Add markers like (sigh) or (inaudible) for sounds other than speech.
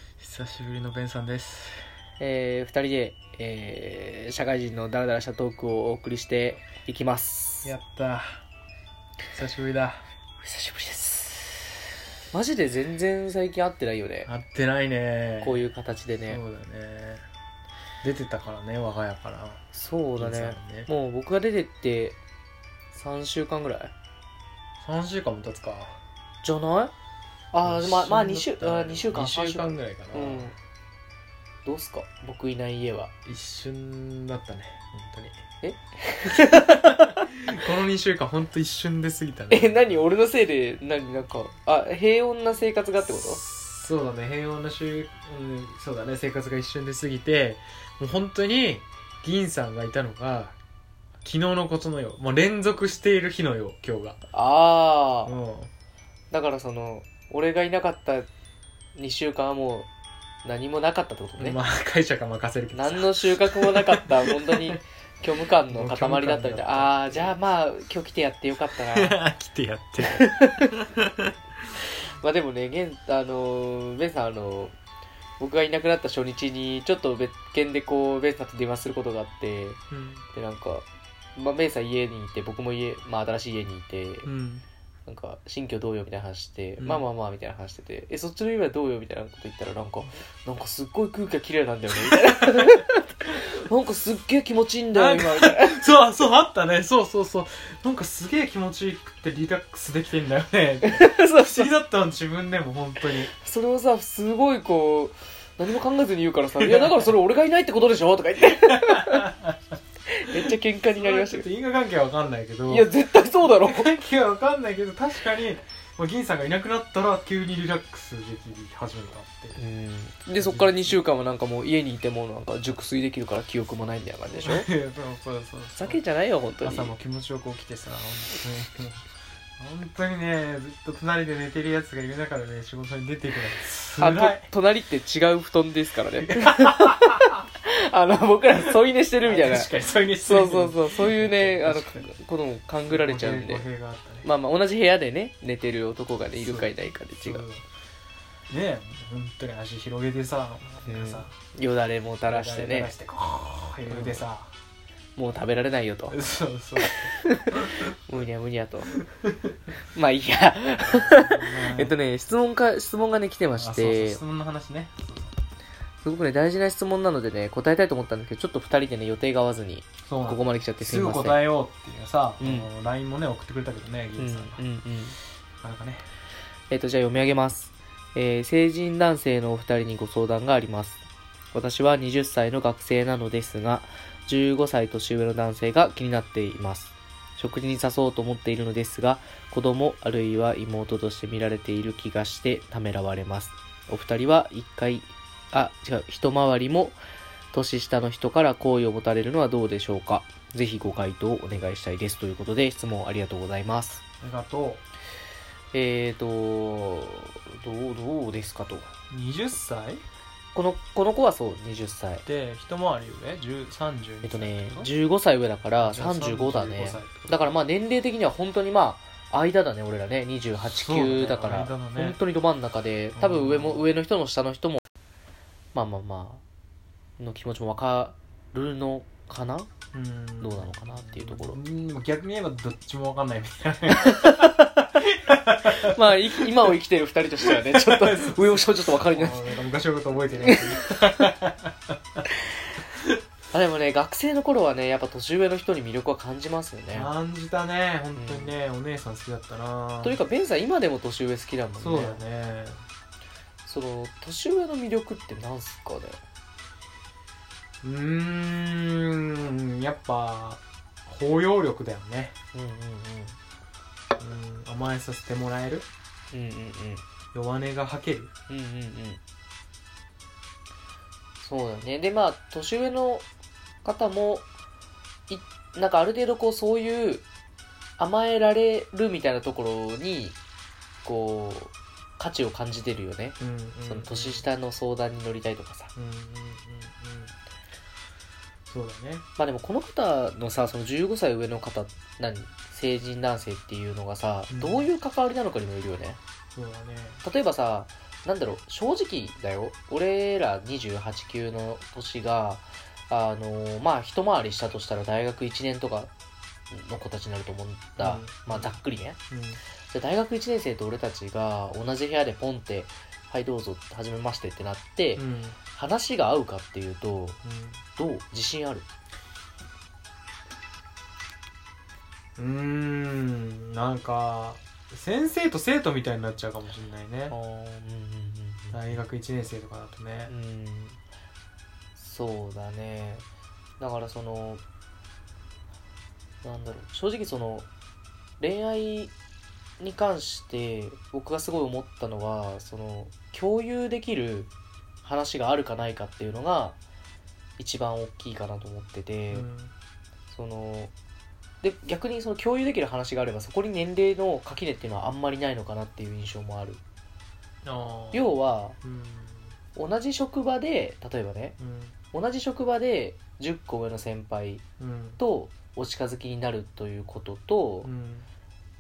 久しぶりのベンさんです。えー、二人で、えー、社会人のダラダラしたトークをお送りしていきます。やった。久しぶりだ。久しぶりです。マジで全然最近会ってないよね。会ってないね。こういういう形でね。そうだね。出てたからね、我が家から。そうだ銀ねさ。んね。もう僕が出てって、3週間ぐらい3週間も経つか。じゃないあー、まあ、まあ、2一週、緒だあったね二週間、二三週間ぐらいかな。うん。どうっすか僕いない家は。一瞬だったね、本当え (laughs) に。この2週間、本当一瞬で過ぎたね。え、何俺のせいで、何なんか、あ、平穏な生活がってことそうだね平穏な週、うん、そうだね生活が一瞬で過ぎてもう本当に銀さんがいたのが昨日のことのようもう連続している日のよう今日がああ、うんだからその、俺がいなかった2週間はもう何もなかったってことね。まあ解釈は任せるけどさ何の収穫もなかった、本当に (laughs) 虚無感のもう塊虚無感だったみたいだったな。ああー、じゃあまあ、今日来てやってよかったな。 (laughs) (laughs) 来てやって (laughs) まあでもね、現、あのー、ベンさん、あのー僕がいなくなった初日に、ちょっと別件でこう、ベンさんと電話することがあって、うん、で、なんか、まあ、ベンさん家にいて、僕も家、まあ、新しい家にいて、うん、なんか、新居どうよみたいな話して、うんまあまあまあみたいな話してて、え、そっちの夢はどうよみたいなこと言ったら、なんか、なんかすっごい空気が綺麗なんだよね、みたい (laughs) な。なんかすっげえ気持ちいいんだよ、今、みたいな。そうそうあったねそうそうそうなんかすげえ気持ちよくてリラックスできてんだよねそう不思議だったの自分でも本当にそれをさ、すごいこう、何も考えずに言うからさ、いや、だからそれ俺がいないってことでしょとか言って。めっちゃ喧嘩になりましちたょっけと因果関係は分かんないけどど。いや、絶対そうだろ。関係は分かんないけど確かに、まあ、銀さんがいなくなったら急にリラックスでき始めたってで、そっから2週間はなんかもう家にいてもなんか熟睡できるから記憶もないみたいな感じでしょいやそう (laughs) そうそうふざけじゃないよ、本当に。朝も気持ちよく起きてさ本当にもう本当にねずっと隣で寝てるやつがいる中でね仕事に出ていくのあつとらい隣って違う布団ですからね (laughs) あの僕ら添い寝してるみたいな確かにそういうそうそうそうそういうねあの確かにことも勘ぐられちゃうんで語弊語弊があったねまあまあ同じ部屋でね寝てる男がねいるかいないかで違そううね本当に足広げてさなんかさよだれも垂らして垂らねしてこう入れてさ、もう食べられないよ (laughs) とそうそうむにゃむにゃ (laughs) とまあいいや (laughs) えっとね質問か質問がね来てましあそうそうて質問の話ねすごくね大事な質問なのでね答えたいと思ったんですけどちょっと2人でね予定が合わずにそうここまで来ちゃってすすいぐません答えようっていうさ、うんあの LINE もね送ってくれたけどねう銀んうさんんが、うんうんなかなかねえっと、じゃあ読み上げます。えー成人男性のお二人にご相談があります。私は20歳の学生なのですが、15歳年上の男性が気になっています。食事に誘おうと思っているのですが、子供あるいは妹として見られている気がしてためらわれます。お二人は一回、あ、違う、一回りも年下の人から好意を持たれるのはどうでしょうかぜひご回答をお願いしたいです。ということで質問ありがとうございます。ありがとえーと、どう、どうですかと。う20歳この、この子はそう、20歳。で一回り上10 32えっとね、歳15歳上だからじゃあ35だ35ね歳って。ことだからまあ年齢的には本当にまあ、間だね、俺らね。28、そうだね9だから、間だね本当にど真ん中で、多分上も、うん上の人も下の人も、まあまあまあ、の気持ちもわかるのか (laughs) なうんどうなのかなっていうところん逆に言えばどっちも分かんないみたいまあ、い今を生きてる二人としてはね、ちょっと、上も下もちょっとわかりなない。なんか昔のこと覚 (laughs) えてないけどあ、でもね、学生の頃はね、やっぱ年上の人に魅力は感じますよね。感じたね本当にね、お姉さん好きだったなというかかベンさん今でも年上好きだもんねそうだねその年上の魅力ってなんすかねうーんやっぱ包容力だよねうんうんうん甘えさせてもらえるうんうんうん弱音が吐けるうんうんうんうんそうだねでまあ年上の方もいなんかある程度こうそういう甘えられるみたいなところにこう価値を感じてるよねうんうんその年下の相談に乗りたいとかさうんうんうんうんそうだねまあでもこの方のさその15歳上の方何成人男性っていうのがさ、うんどういう関わりなのかにもよるよねそうだね例えばさなんだろう正直だよ俺ら28級の年があのーまあ一回りしたとしたら大学1年とかの子たちになると思うんだ、うんまあざっくりねうんで大学1年生と俺たちが同じ部屋でポンって「はいどうぞ」って「はじめまして」ってなって、うんうん話が合うかっていうとどう自信あるうーんなんか先生と生徒みたいになっちゃうかもしれないね大学1年生とかだとねうんそうだねだからそのなんだろう正直その恋愛に関して僕がすごい思ったのはその共有できる話があるかないかっていうのが一番大きいかなと思ってて、うんそので逆にその共有できる話があればそこに年齢の垣根っていうのはあんまりないのかなっていう印象もあるあー要はうん同じ職場で例えばねうん同じ職場で10個上の先輩うんとお近づきになるということと、うん